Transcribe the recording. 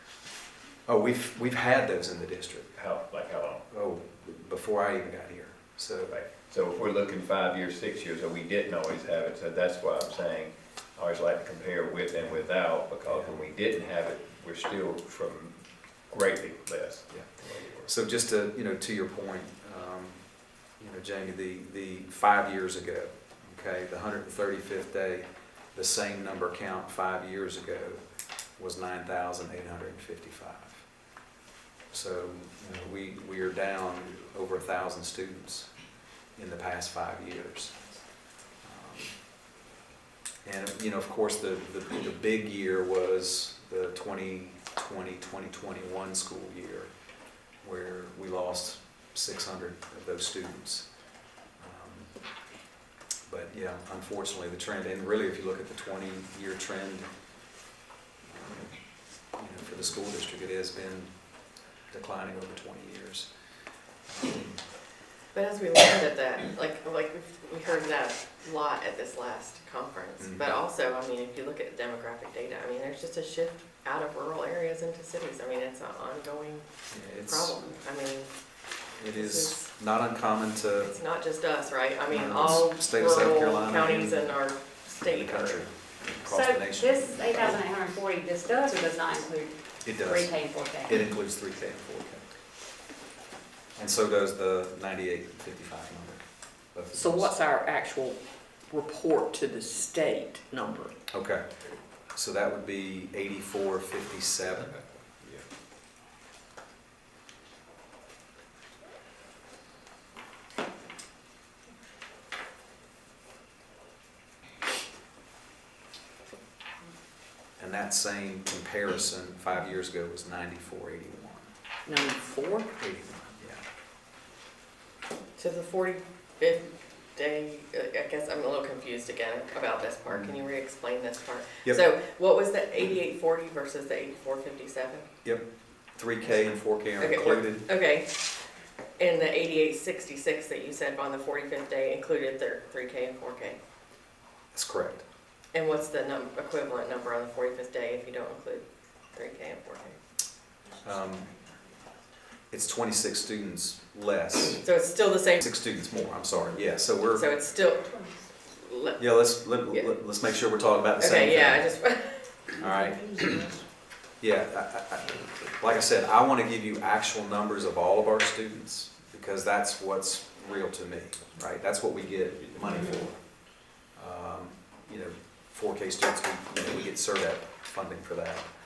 Oh, we've, we've had those in the district, How, like how long? oh, before I even got here. So, Right. So if we're looking five years, six years, and we didn't always have it, so that's why I'm saying, I always like to compare with and without, because when we didn't have it, we're still from greatly less. Yeah. so just to, you know, to your point, um, you know, Jamie, the, the five years ago, okay, the hundred and thirty-fifth day, the same number count five years ago was nine thousand eight hundred and fifty-five. So, you know, we, we are down over a thousand students in the past five years. Um, And, you know, of course, the, the, the big year was the 2020, 2021 school year, where we lost 600 of those students. Um, But yeah, unfortunately, the trend, and really, if you look at the 20-year trend, um, you know, for the school district, it has been declining over 20 years. But as we learned at that, like, like we've- we heard that a lot at this last conference, but Mhm. also, I mean, if you look at demographic data, I mean, there's just a shift out of rural areas into cities. I mean, it's an ongoing Yeah, It's, problem. I mean, it This is is- not uncommon to it's not just us, right? I mean, No, it's all state of South rural Carolina counties and in our in the state are. country, So across the nation. this eight thousand eight hundred and forty, this does or does not include It three does. K and four K? It includes three K and four K. And so does the ninety-eight fifty-five number. both of So those. what's our actual report to the state number? Okay, so that would be eighty-four fifty-seven. And that same comparison five years ago was ninety-four eighty-one. Number four? Eighty-one, yeah. To the forty-fifth day, I I guess I'm a little confused again about this part. Can you re-explain this part? Mm-hmm. Yep. So what was the eighty-eight forty versus the eighty-four fifty-seven? Three K and four K are Okay, we're- included. Okay, and the eighty-eight sixty-six that you said on the forty-fifth day included their three K and four K? That's correct. And what's the num, equivalent number on the forty-fifth day if you don't include three K and four K? Um, It's twenty-six students less, So it's still the same, six students more, I'm sorry, yeah, so we're, so it's still, le- yeah, let's, let, Yeah. let- let's make sure we're talking about the same thing. okay, yeah, I just, All right, yeah, I, I, I, like I said, I wanna give you actual numbers of all of our students, because that's what's real to me, right? That's what we get money for. Um, You know, four K students, we, you know, we get CERDEP funding for that.